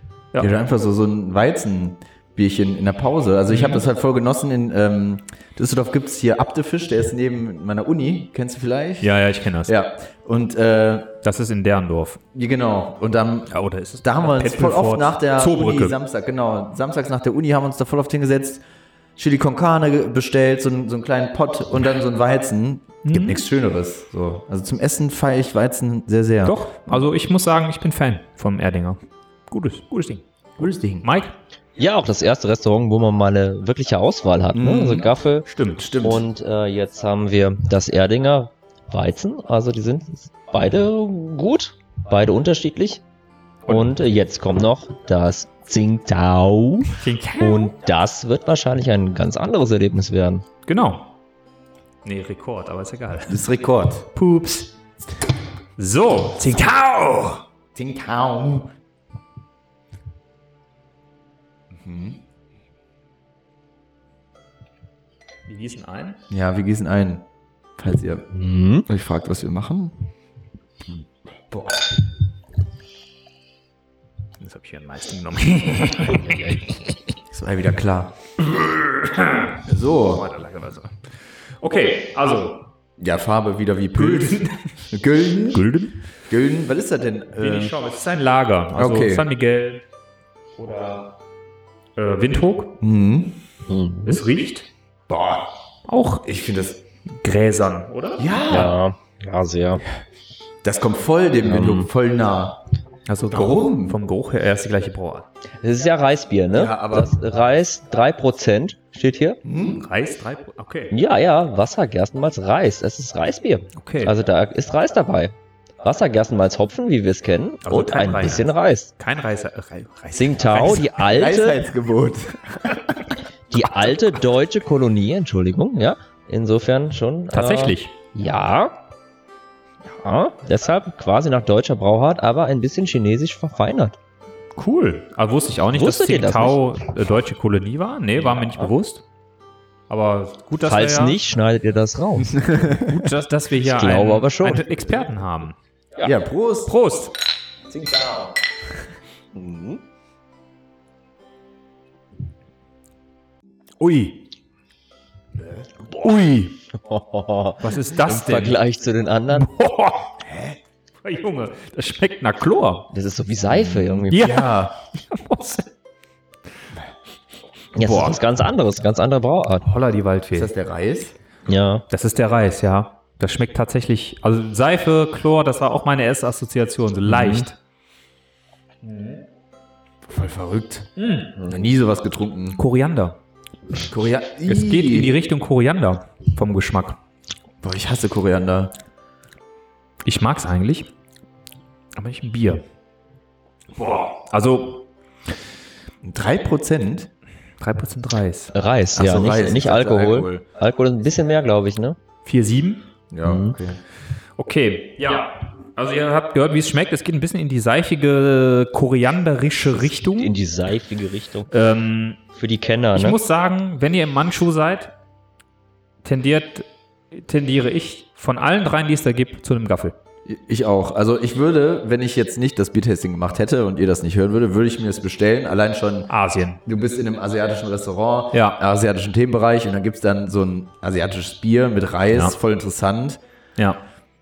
Ja. Ja, einfach so, so ein Weizenbierchen in der Pause. Also ich habe das halt voll genossen. In ähm, Düsseldorf gibt's hier Abtefisch, der ist neben meiner Uni, kennst du vielleicht? Ja, ja, ich kenne das. Ja. Und äh, ja, Das ist in Derndorf. genau. Und dann, Ja, oder ist es? da haben wir uns voll oft Pettelfort. nach der Zoobrücke. Uni, Samstag, genau, samstags nach der Uni haben wir uns da voll oft hingesetzt, Chili con Carne ge- bestellt, so, einen- so einen kleinen Pott und dann so ein Weizen. Gibt nichts Schöneres. So. Also zum Essen feiere ich Weizen sehr, sehr. Doch, also ich muss sagen, ich bin Fan vom Erdinger. Gutes, gutes Ding. Gutes Ding. Mike? Ja, auch das erste Restaurant, wo man mal eine wirkliche Auswahl hat. Ne? Mhm. Also Gaffel. Stimmt. Stimmt. Und äh, jetzt haben wir das Erdinger Weizen. Also die sind beide gut, beide unterschiedlich. Und äh, jetzt kommt noch das Tsingtao. Und das wird wahrscheinlich ein ganz anderes Erlebnis werden. Genau. Nee, Rekord, aber ist egal. Das ist Rekord. Pups. So. Zingtau! Tsingtao. Mhm. Wir gießen ein. Ja, wir gießen ein. Falls ihr Mhm. euch fragt, was wir machen. Boah. Das habe ich hier am meisten genommen. Das war ja wieder klar. So. Okay, also. Ja, Farbe wieder wie Pilz. Gülden. Gülden? Gülden. Was ist das denn? Bin Äh, ich schon. Es ist ein Lager. Also Okay. San Miguel oder äh, Windhoek. mhm. Mhm. Es riecht Boah, auch ich finde das. gräsern, oder? Ja. Ja, ja, sehr. Das kommt voll dem Ähm. Menü, voll nah. Also Warum? vom Geruch her, er ist die gleiche Brauer. Es ist ja Reisbier, ne? Ja, aber- das Reis 3% steht hier. Hm? Reis, drei. Okay. Ja, ja, Wasser, Gerstenmalz, Reis. Es ist Reisbier. Okay. Also da ist Reis dabei. Wasser, Gerstenmalz, Hopfen, wie wir es kennen. Also und kein ein Reis. bisschen Reis. kein Reis. äh, Reis. Reis. halt. Tsingtao, die alte, Weisheitsgebot. die alte deutsche Kolonie, Entschuldigung, ja. Insofern schon. äh, Tatsächlich. ja. Ja, deshalb quasi nach deutscher Brauart, aber ein bisschen chinesisch verfeinert. Cool. Aber wusste ich auch nicht, Wusstet ihr dass das Tsingtau äh, deutsche Kolonie war. Nee, war mir nicht bewusst. Aber gut, dass Falls wir ja, nicht, schneidet ihr das raus. gut, dass, dass wir hier Ich glaube einen, aber schon. einen Experten haben. Ja, Prost. Prost. Mhm. Ui. Ui. Was ist Im das denn? Vergleich zu den anderen. Boah. Hä? Junge, das schmeckt nach Chlor. Das ist so wie Seife irgendwie. Ja. Ja, das Boah. ist was ganz anderes, ganz andere Brauart. Holla die Waldfee. Ist das der Reis? Ja. Das ist der Reis, ja. Das schmeckt tatsächlich. Also Seife, Chlor, das war auch meine erste Assoziation. So Mhm. leicht. Voll verrückt. Mhm. Noch nie sowas getrunken. Koriander. Korea Es geht in die Richtung Koriander vom Geschmack. Boah, ich hasse Koriander. Ich mag es eigentlich. Aber nicht ein Bier. Boah. Also 3%? 3% Reis. Reis, Ach ja. so, nicht Reis, nicht ich dachte Alkohol. Alkohol. Alkohol. ist ein bisschen mehr, glaube ich, ne? 4,7. Ja, Mhm. okay. Okay, ja. Also ihr habt gehört, wie es schmeckt. Es geht ein bisschen in die seifige, korianderische Richtung. Hm? In die seifige Richtung. ähm, Für die Kenner, Ich ne? muss sagen, wenn ihr im Mannschuh seid, tendiert, tendiere ich von allen dreien, die es da gibt, zu einem Gaffel. Ich auch. Also ich würde, wenn ich jetzt nicht das Biertasting gemacht hätte und ihr das nicht hören würde, würde ich mir das bestellen. Allein schon, Asien. du bist in einem asiatischen Restaurant, Ja. asiatischen Themenbereich und dann gibt es dann so ein asiatisches Bier mit Reis, Ja. voll interessant. Ja.